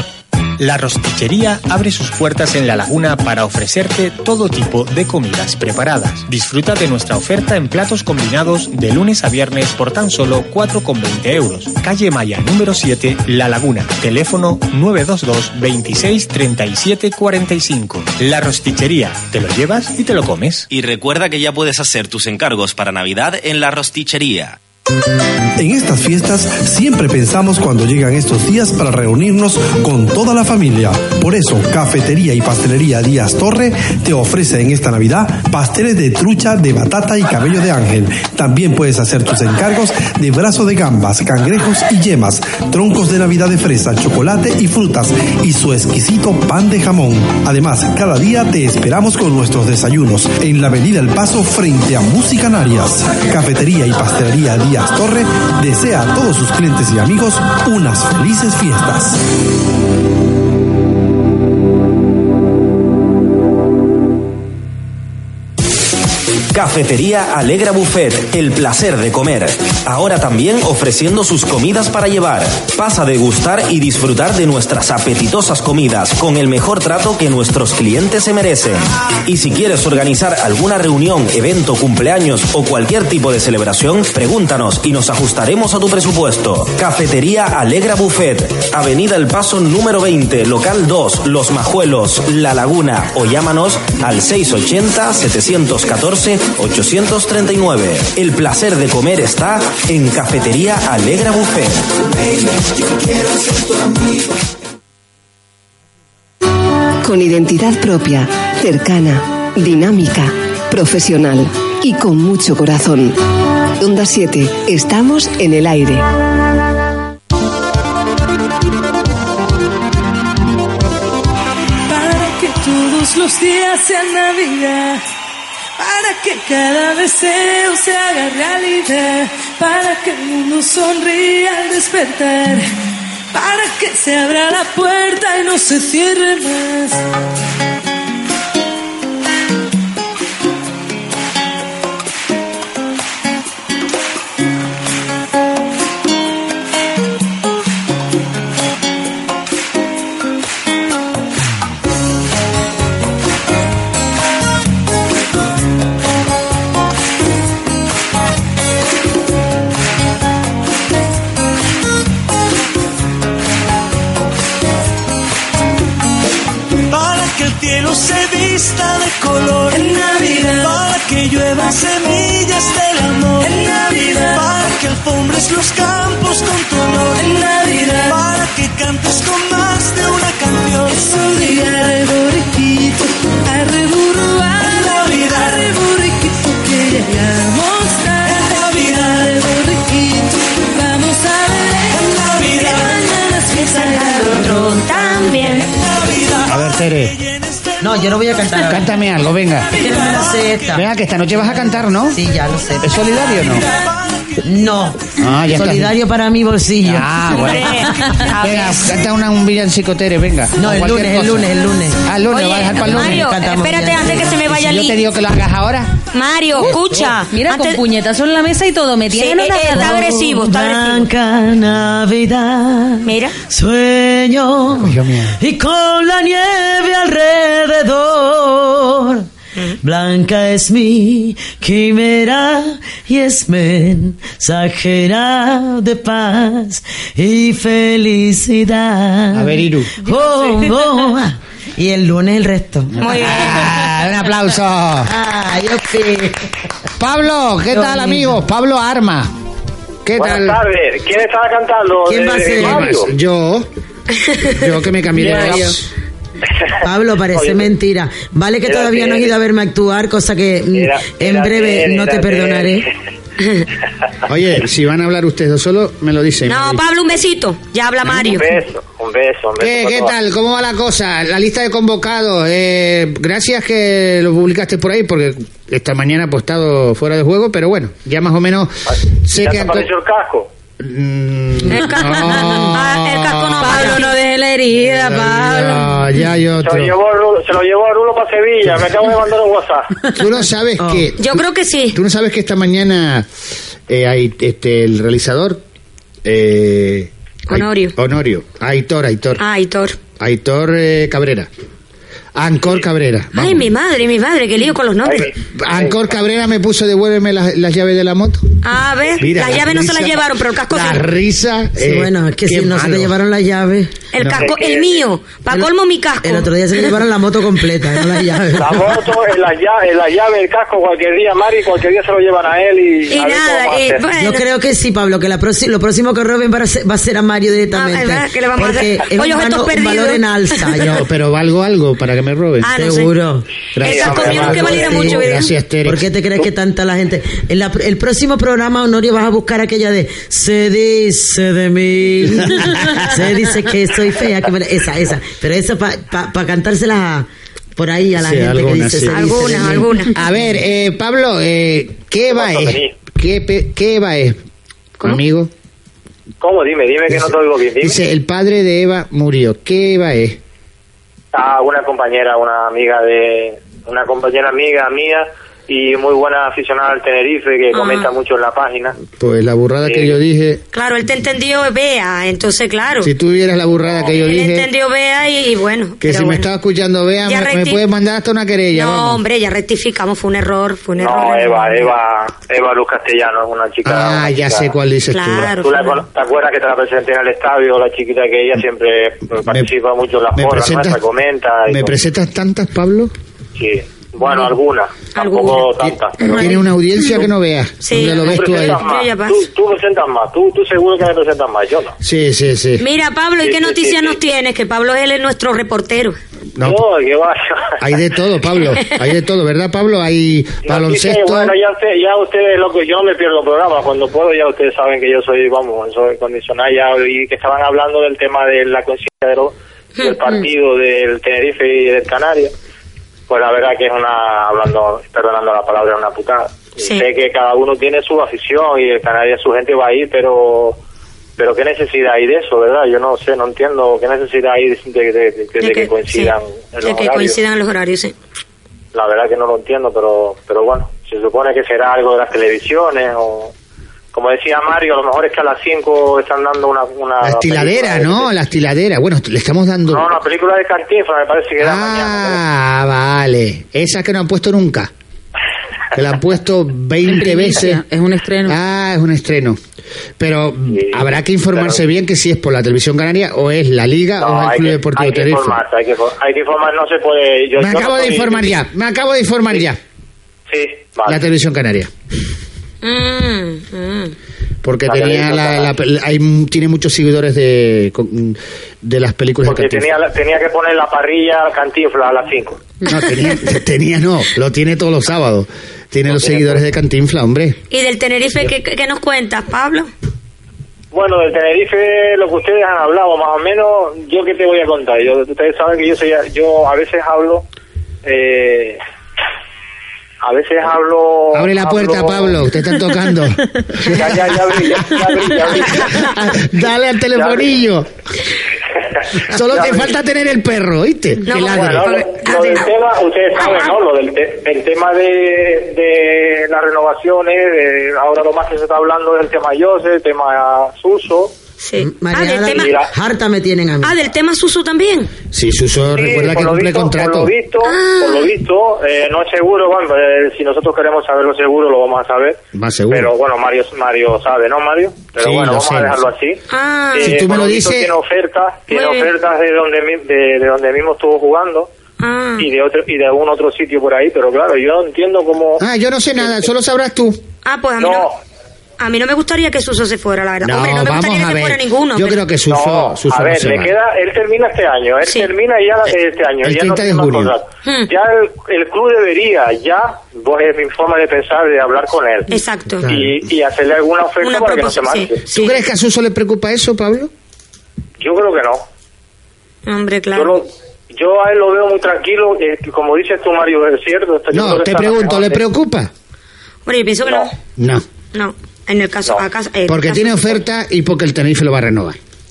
La Rostichería abre sus puertas en La Laguna para ofrecerte todo tipo de comidas preparadas. Disfruta de nuestra oferta en platos combinados de lunes a viernes por tan solo 4,20 euros. Calle Maya número 7, La Laguna. Teléfono 922 26 37 45. La Rostichería. Te lo llevas y te lo comes. Y recuerda que ya puedes hacer tus encargos para Navidad en La Rostichería. En estas fiestas siempre pensamos cuando llegan estos días para reunirnos con toda la familia. Por eso, Cafetería y Pastelería Díaz Torre te ofrece en esta Navidad pasteles de trucha, de batata y cabello de ángel. También puedes hacer tus encargos de brazo de gambas, cangrejos y yemas, troncos de Navidad de fresa, chocolate y frutas y su exquisito pan de jamón. Además, cada día te esperamos con nuestros desayunos en la Avenida El Paso frente a Musicanarias. Cafetería y Pastelería Díaz Torre desea a todos sus clientes y amigos unas felices fiestas. Cafetería Alegra Buffet, el placer de comer. Ahora también ofreciendo sus comidas para llevar. Pasa a degustar y disfrutar de nuestras apetitosas comidas con el mejor trato que nuestros clientes se merecen. Y si quieres organizar alguna reunión, evento, cumpleaños o cualquier tipo de celebración, pregúntanos y nos ajustaremos a tu presupuesto. Cafetería Alegra Buffet, Avenida El Paso número 20, local 2, Los Majuelos, La Laguna o llámanos al 680-714-839. El placer de comer está en Cafetería Alegra Buffet. Con identidad propia, cercana, dinámica, profesional y con mucho corazón. Onda 7, estamos en el aire. Para que todos los días sean Navidad. Para que cada deseo se haga realidad. Para que el mundo sonría al despertar. Para que se abra la puerta y no se cierre más. para que el cielo se vista de color En Navidad. para que lluevan semillas del amor En Navidad. para que alfombres los campos con tu honor En Navidad. para que cantes con más de una canción Es un día de borriquito, arreburro, Navidad. arreburriquito, que llegamos tarde. En Navidad. De borriquito, vamos a Belén. En Navidad. Que mañana es fiesta en la Rondón también. A ver, Tere. No, yo no voy a cantar. ahora. Cántame algo, venga. Yo no me la sé esta. Venga, que esta noche vas a cantar, ¿no? Sí, ya lo sé. ¿Es solidario o no? No. Ah, ya está. Solidario para mi bolsillo. Ah, bueno. A ver. Venga, canta una, un villancico, Tere, venga. No, O el cualquier lunes, el cosa. lunes, el lunes. Ah, el lunes, Oye, va a dejar para el lunes. Mario, Cantamos espérate bien. antes que se me vaya Si el yo te digo que lo hagas ahora. Mario, escucha. Mira, Antes- con puñetazo en la mesa y todo. Me Sí, tienen eh, una- eh, está agresivo, está agresivo. Blanca Navidad. Mira. Sueño. Y con la nieve alrededor. Mm. Blanca es mi quimera y es mensajera de paz y felicidad. A ver, Iru. Oh, oh. Y el lunes el resto. Muy bien. Ah, un aplauso. Ah, yo sí. Pablo, ¿qué Qué tal, bonito. amigos? Pablo Arma. ¿Qué Buenas tal? tardes. ¿Quién estaba cantando? ¿Quién va a Eh, ser? Mario. Yo. Yo que me cambié de Bien. voz. Pablo, parece Oye, mentira. Vale que era todavía no has Tere. ido a verme actuar, cosa que mm, Era- en era breve Tere, no te era perdonaré. Oye, si van a hablar ustedes dos solo, me lo dicen. No, Pablo, un besito. Ya habla Un Mario. beso, un beso, un beso. ¿Qué, para ¿Qué todas. tal? ¿Cómo va la cosa? La lista de convocados. eh, gracias que lo publicaste por ahí, porque esta mañana pues, he estado fuera de juego, pero bueno, ya más o menos sé ¿Ya que... te apareció el casco? Mm, El casco- Ah, el casco no Pablo, no deje la herida, Pablo. Ah, ya hay Se lo, otro. llevó a Rulo, se lo llevó a Rulo para Sevilla. Me acabo de mandar un WhatsApp. Tú no sabes Oh. que... Yo creo que sí. Tú no sabes que esta mañana eh, hay, este, el realizador... eh, Ai- Honorio. Ah, Honorio. Aitor, Aitor. Ay, Thor. Aitor eh, Cabrera. Ancor Cabrera. Ay, vamos. mi madre, mi madre, qué lío con los nombres. Ancor Cabrera me puso devuélveme las, las llaves de la moto. A ver, Mira, Ah, las la llaves no se risa, las llevaron, pero el casco La sí. risa. Sí, eh, bueno, es que qué si no se malo. te llevaron la llave. El No. casco, el mío. Pa' El- colmo mi casco. El otro día se me llevaron la moto completa, no la llave. La moto, en la, llave, en la llave, el casco, cualquier día, Mari, cualquier día se lo llevan a él y. Y a ver cómo nada, va a eh, y hacer. bueno. Yo creo que sí, Pablo, que la próxima- lo próximo que roben va a ser, va a ser a Mario Ah, directamente. ¿verdad? Que le vamos a porque hacer- es Oye, un, objetos valo- un perdidos. valor en alza. yo- Pero, pero valgo algo para que me roben. Ah, no sé. Seguro. El casco Gracias, mío no que valiera Sí, mucho, ¿verdad? Gracias, Tere. ¿Por qué te crees que tanta la gente? En la- el próximo programa, Honorio, vas a buscar aquella de Se dice de mí. se dice que soy fea. que me- Esa, esa. Pero esa para pa, pa cantárselas a- por ahí a la Sí, gente que alguna, dice sí. "Se dice de Alguna, mí". alguna. A ver, eh, Pablo, eh, ¿qué va pasa, es? Denis? ¿Qué, pe- qué Eva es, amigo? ¿Cómo? Dime, dime que no te oigo bien. Dime. Dice, el padre de Eva murió. ¿Qué Eva es? a una compañera, una amiga de una compañera amiga mía y muy buena aficionada al Tenerife Ah. que comenta mucho en la página. Pues la burrada que yo dije, Claro, él te entendió, vea, entonces claro. si tú vieras la burrada que yo él dije, entendió, vea y, y bueno. que pero si me bueno. estaba escuchando, vea, Ya me, me recti- puedes mandar hasta una querella. No, vamos. hombre, ya rectificamos, fue un error, fue un error. No, Eva, Eva, Eva Luz Castellano es una chica. Ah, una ya chica- sé cuál dices tú. Claro, ¿Tú la cono- ¿Te acuerdas que te la presenté en el estadio? La chiquita que ella siempre eh, participa mucho en las me porras, presentas- nuestras, comenta. y ¿Me todo. presentas tantas, Pablo? Sí. Bueno, algunas, tampoco tantas. pero- Tiene una audiencia que no veas. ¿Dónde lo ves Tú tú ahí? presentas más, tú- tú presentas más, tú, tú seguro que me presentas más, yo no. Sí, sí, sí. Mira, Pablo, ¿y qué noticias nos tienes? Que Pablo él es nuestro reportero. No, pues. que va. Hay de todo, Pablo. Hay de todo, ¿verdad, Pablo? Hay Sí, baloncesto. bueno, ya, usted- ya ustedes, loco, yo no me pierdo programa. Cuando puedo, ya ustedes saben que yo soy, vamos, soy condicional. Ya, y que estaban hablando del tema de la conciencia de lo- del partido del Tenerife y del Canario. Pues la verdad que es una, hablando, perdonando la palabra, es una putada. Sé que cada uno tiene su afición y el Canario su gente va a ir, pero. Pero qué necesidad hay de eso, ¿verdad? Yo no sé, no entiendo qué necesidad hay de, de- de- de- de que coincidan en De los que horarios. coincidan los horarios, sí. La verdad que no lo entiendo, pero pero bueno, se supone que será algo de las televisiones o... Como decía Mario, a lo mejor es que a las 5 están dando una... una Las tiladeras, ¿no? Las tiladeras. Bueno, le estamos dando. No, una película de Cantinflas, me parece que era mañana. Ah, vale. Esa que no han puesto nunca. Que la han puesto 20 veces. Es un estreno. Ah, es un estreno. Pero habrá que informarse bien que si es por la televisión canaria o es la Liga o es el hay Club que- Deportivo hay que Tenerife. informarse, hay que, for- hay que informar, no se puede... Yo, Me yo no acabo de soy- informar ya. Me acabo de informar ya. Sí, La televisión canaria. Mm, mm. Porque La tenía televisión la, la- hay, m- tiene muchos seguidores de, con- de las películas porque de Cantinflas. tenía, la- tenía que poner la parrilla Cantinflas a las 5. No, tenía, tenía no, lo tiene todos los sábados. Tiene los seguidores de Cantinfla, hombre. ¿Y del Tenerife ¿qué, qué- qué nos cuentas, Pablo? Bueno, del Tenerife, lo que ustedes han hablado, más o menos, yo qué te voy a contar. Yo, ustedes saben que yo soy, yo a veces hablo, eh, a veces hablo. Abre la hablo- puerta, Pablo, te están tocando. Ya, ya, ya abrí, ya, ya abrí, ya abrí. Dale al telefonillo. Solo Ya te abrí. falta tener el perro, ¿oíste? que ladre. Bueno, lo, lo del tema, ustedes saben, ¿no? Lo del te- el tema de, de las renovaciones, de- ahora lo más que se está hablando es el tema Jose, el tema Suso. Sí. María, Ah, del tema- harta me tienen a mí. Ah, del tema Suso también. Sí, Suso recuerda por que lo cumple visto- contrato. Por lo visto, por lo visto eh, no es seguro, bueno, eh, si nosotros queremos saberlo seguro, lo vamos a saber. Más seguro. Pero bueno, Mario Mario sabe, ¿no, Mario? Pero Sí, bueno, lo vamos sé, a lo dejarlo sé. así. Ah. Eh, Si tú me por lo visto dices- Tiene ofertas, tiene Muy bien. ofertas de donde, mi- de, de donde mismo estuvo jugando Ah. y de otro y de algún otro sitio por ahí, pero claro, yo no entiendo cómo... Ah, yo no sé nada, solo sabrás tú. Ah, pues a mí no. A mí no me gustaría que Suso se fuera, la verdad. No, Hombre, no me vamos gustaría a que ver. se fuera ninguno. Yo pero- creo que Suso, No, Suso a no ver, se le va. queda, él termina este año, él termina ya eh, este año, el ya 30 no de firma junio. contrato. Ya el, el club debería, ya, vos es mi forma de pensar, de hablar con él. Exacto. Y, y hacerle alguna oferta para que no se marche. ¿Tú crees que a Suso le preocupa eso, Pablo? Yo creo que no. Hombre, Yo, claro. lo- yo a él lo veo muy tranquilo, eh, como dices tú, Mario, es cierto. está- yo creo No, que te está pregunto, mejor. ¿le preocupa? Bueno, yo pienso que no. No, No. En el caso. acaso- eh, porque caso- tiene oferta y porque el Tenerife lo va a renovar.